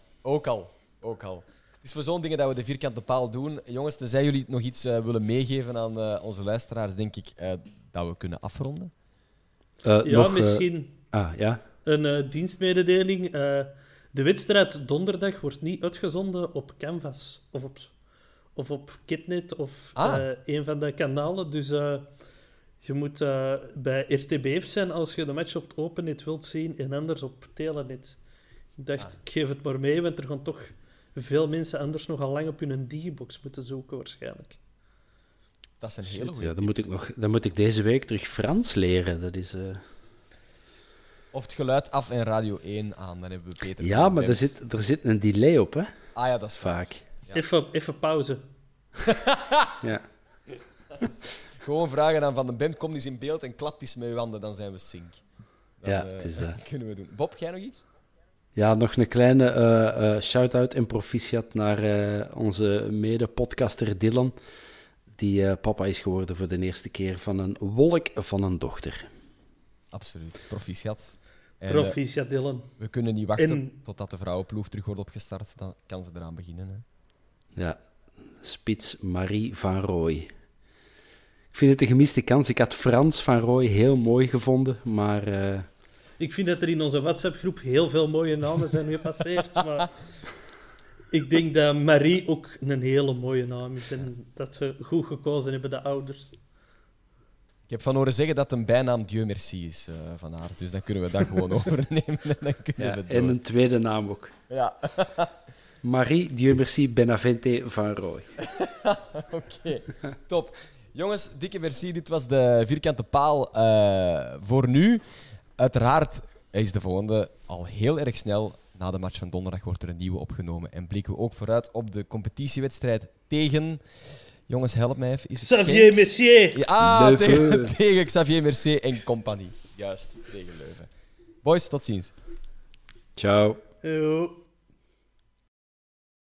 Ook al, ook al. Het is voor zo'n dingen dat we de vierkante paal doen. Jongens, tenzij jullie nog iets eh, willen meegeven aan eh, onze luisteraars, denk ik eh, dat we kunnen afronden. Eh, Ja, nog, misschien ah, ja. een dienstmededeling. Eh, de wedstrijd donderdag wordt niet uitgezonden op Canvas of op, of op Kitnet of Ah. eh, een van de kanalen. Dus eh, je moet eh, bij RTBF zijn als je de match op het Opennet wilt zien en anders op Telenet. Ik dacht, Ah. ik geef het maar mee, want er gaan toch veel mensen anders nog al lang op hun digibox moeten zoeken waarschijnlijk. Dat is een hele goede ja, dan, moet ik nog, dan moet ik deze week terug Frans leren. Dat is, eh, Of het geluid af en radio 1 aan, dan hebben we Peter. Ja, maar er zit, er zit een delay op, hè? Ah ja, dat is. Vaak. Ja. Even, even pauze. Ja. Gewoon vragen aan Van den Bem, kom eens in beeld en klap eens met uw handen, dan zijn we sync. Dan, Ja, eh, het is dat. kunnen we doen. Bob, jij nog iets? Ja, nog een kleine eh, eh, shout-out en proficiat naar eh, onze mede-podcaster Dylan. Die eh, papa is geworden voor de eerste keer van een wolk van een dochter. Absoluut. Proficiat. En, eh, Proficiat, Dylan. we kunnen niet wachten En- totdat de vrouwenploeg terug wordt opgestart. Dan kan ze eraan beginnen. Hè. Ja, spits Marie van Rooij. Ik vind het een gemiste kans. Ik had Frans van Rooij heel mooi gevonden, maar eh, Ik vind dat er in onze WhatsApp-groep heel veel mooie namen zijn gepasseerd, maar ik denk dat Marie ook een hele mooie naam is en dat ze goed gekozen hebben, de ouders. Ik heb van horen zeggen dat een bijnaam Dieu merci is eh, van haar. Dus dan kunnen we dat gewoon overnemen. En dan kunnen ja, we en een tweede naam ook. Ja, Marie Dieu merci Benavente van Rooij. oké. Top. Jongens, dikke merci. Dit was de vierkante paal eh, voor nu. Uiteraard is de volgende al heel erg snel. Na de match van donderdag wordt er een nieuwe opgenomen. En blikken we ook vooruit op de competitiewedstrijd tegen... Jongens, help mij even. Is Xavier! Ja, ah, tegen, tegen Xavier Mercier en compagnie. Juist, tegen Leuven. Boys, tot ziens. Ciao.